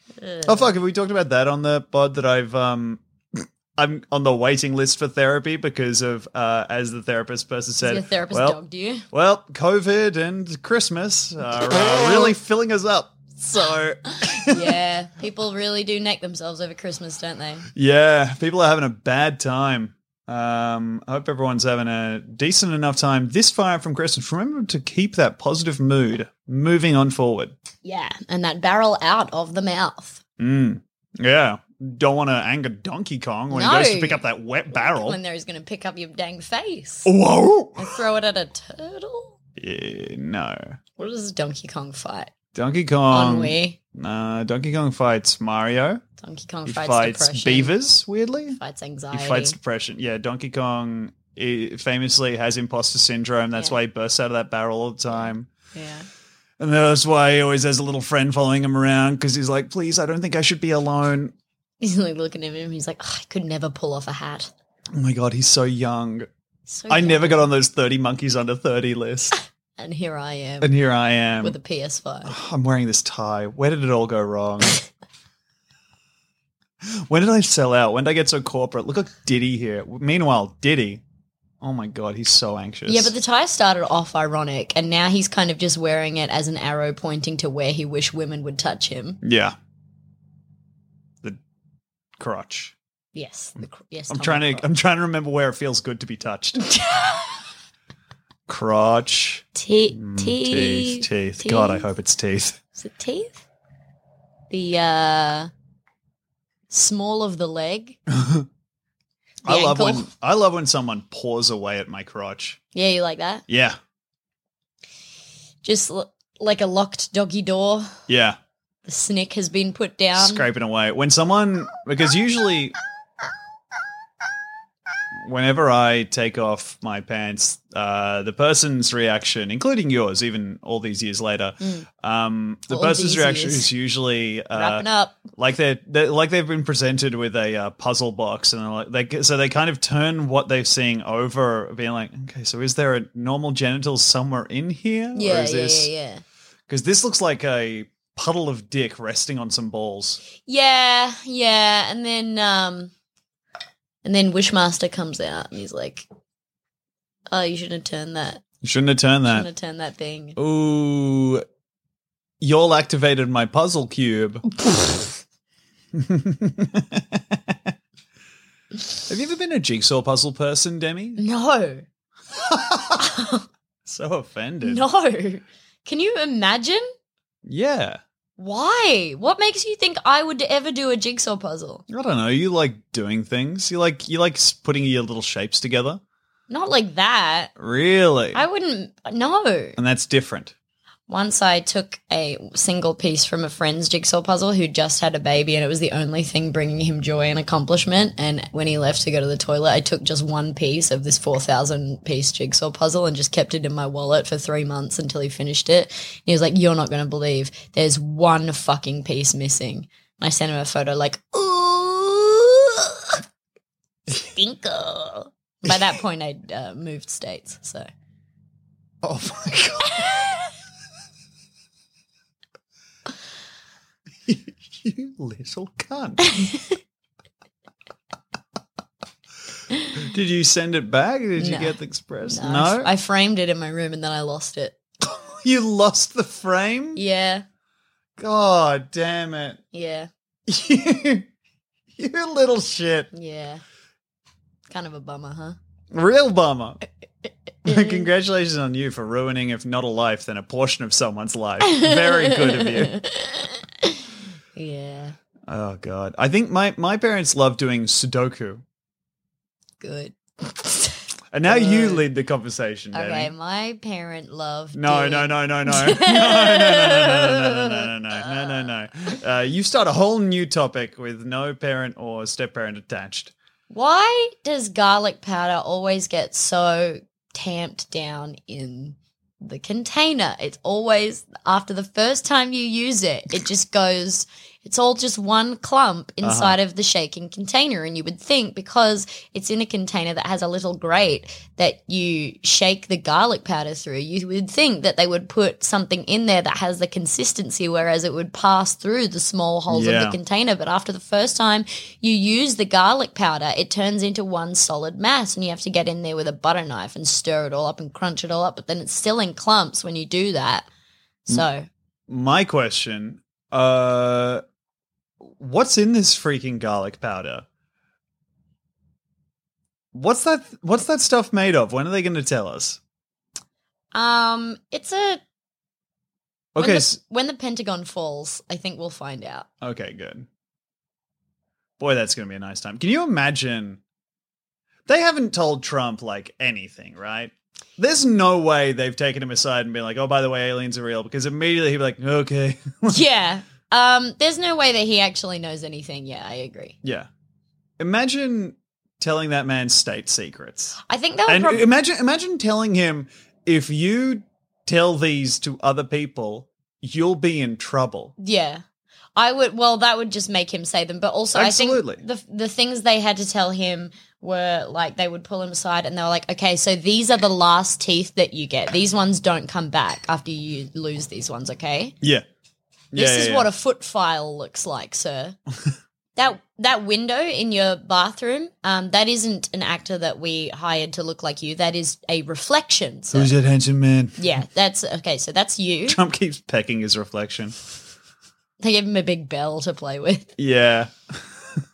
Oh fuck, have we talked about that on the pod that I've um I'm on the waiting list for therapy because of uh as the therapist person said Your therapist well, dogged you. well, COVID and Christmas are uh, really filling us up. So yeah. People really do neck themselves over Christmas, don't they? yeah, people are having a bad time. Um, I hope everyone's having a decent enough time this far from Christmas. Remember to keep that positive mood moving on forward. Yeah. And that barrel out of the mouth. Mm. Yeah. Don't want to anger Donkey Kong when No. he goes to pick up that wet barrel. When there is going to pick up your dang face. Oh. Whoa! And throw it at a turtle? Yeah, no. What does Donkey Kong fight? Donkey Kong. Ennui. Nah, Donkey Kong fights Mario. Donkey Kong He fights, fights depression. beavers, weirdly. Fights He anxiety. fights depression. Yeah, Donkey Kong eh, famously has imposter syndrome. That's Yeah. why he bursts out of that barrel all the time. Yeah. And that's why he always has a little friend following him around because he's like, please, I don't think I should be alone. He's like looking at him. He's like, "Ugh, I could never pull off a hat. Oh my God, he's so young. So I young. never got on those 30 monkeys under 30 list. And here I am and here I am. with a PS5. I'm wearing this tie. Where did it all go wrong? when did I sell out? When did I get so corporate? Look at Diddy here. Meanwhile, Diddy. Oh my god, he's so anxious. Yeah, but the tie started off ironic, and now he's kind of just wearing it as an arrow pointing to where he wish women would touch him. yeah, the crotch. Yes, the cr- yes. I'm Tom, trying the to. I'm trying to remember where it feels good to be touched. crotch. Te- Mm, teeth, teeth. Teeth. God, I hope it's teeth. Is it teeth? The uh, small of the leg. I The love when ankle. I love when someone paws away at my crotch. Yeah, you like that? Yeah, Just l- like a locked doggy door. yeah, The snick has been put down. scraping away. When someone because usually whenever I take off my pants, uh, the person's reaction, including yours, even all these years later, um, the Hmm. All person's these reaction years. is usually uh, Wrapping up. like they're, they're like they've been presented with a uh, puzzle box and they're like they get- so they kind of turn what they're seeing over being like okay so is there a normal genital somewhere in here Yeah, is yeah, yeah, yeah. because this looks like a puddle of dick resting on some balls Yeah, yeah, and then um and then Wishmaster comes out and he's like Oh, you shouldn't have turned that. you shouldn't have turned You shouldn't that have turned that thing. ooh y'all activated my puzzle cube have you ever been a jigsaw puzzle person demi No. so offended No. Can you imagine? yeah Why? What makes you think I would ever do a jigsaw puzzle? I don't know. You like doing things. You like you like s- putting your little shapes together. Not like that. Really, I wouldn't no. and that's different. Once I took a single piece from a friend's jigsaw puzzle who just had a baby, and it was the only thing bringing him joy and accomplishment. And when he left to go to the toilet, I took just one piece of this 4,000 piece jigsaw puzzle and just kept it in my wallet for three months until he finished it. And he was like, You're not going to believe there's one fucking piece missing. And I sent him a photo, like, Ooh, stinker. By that point, I'd uh, moved states. So. Oh my god! you little cunt! Did you send it back? Did you No. get the express? No, I f- I framed it in my room and then I lost it. you lost the frame. Yeah, God damn it! yeah, You, you little shit! yeah. Kind of a bummer, huh? Real bummer. Congratulations on you for ruining, if not a life, then a portion of someone's life. Very good of you. Yeah, Oh god, I think my my parents love doing Sudoku, good. and now you lead the conversation. Oh. okay, Danny. my parent loved. No, it. no, no, no, no, no, no, no, no, no, no, no, no, no, no, no, no. Uh, you start a whole new topic with no parent or step parent attached. Why does garlic powder always get so tamped down in the container? It's always after the first time you use it, it just goes. It's all just one clump inside of the shaking container. And you would think because it's in a container that has a little grate that you shake the garlic powder through, you would think that they would put something in there that has the consistency, whereas it would pass through the small holes of Yeah. the container. But after the first time you use the garlic powder, it turns into one solid mass, and you have to get in there with a butter knife and stir it all up and crunch it all up. But then it's still in clumps when you do that. Mm. So My question: uh, What's in this freaking garlic powder? What's that? What's that stuff made of? When are they going to tell us? Um, it's a when Okay, the- s- when the Pentagon falls, I think we'll find out. okay, good. Boy, that's going to be a nice time. Can you imagine? They haven't told Trump like anything, right? There's no way they've taken him aside and been like, "Oh, by the way, aliens are real," because immediately he'd be like, "Okay, yeah. Um, there's no way that he actually knows anything. Yeah, I agree. yeah." Imagine telling that man state secrets. I think that would and probably imagine imagine telling him if you tell these to other people you'll be in trouble Yeah. I would well that would just make him say them but also Absolutely. I think the the things they had to tell him were like they would pull him aside and they were like okay so these are the last teeth that you get these ones don't come back after you lose these ones okay yeah This is what a foot file looks like, sir. that that window in your bathroom, um, that isn't an actor that we hired to look like you. That is a reflection, sir. who's that handsome man yeah, that's okay. So that's you. trump keeps pecking his reflection They gave him a big bell to play with. yeah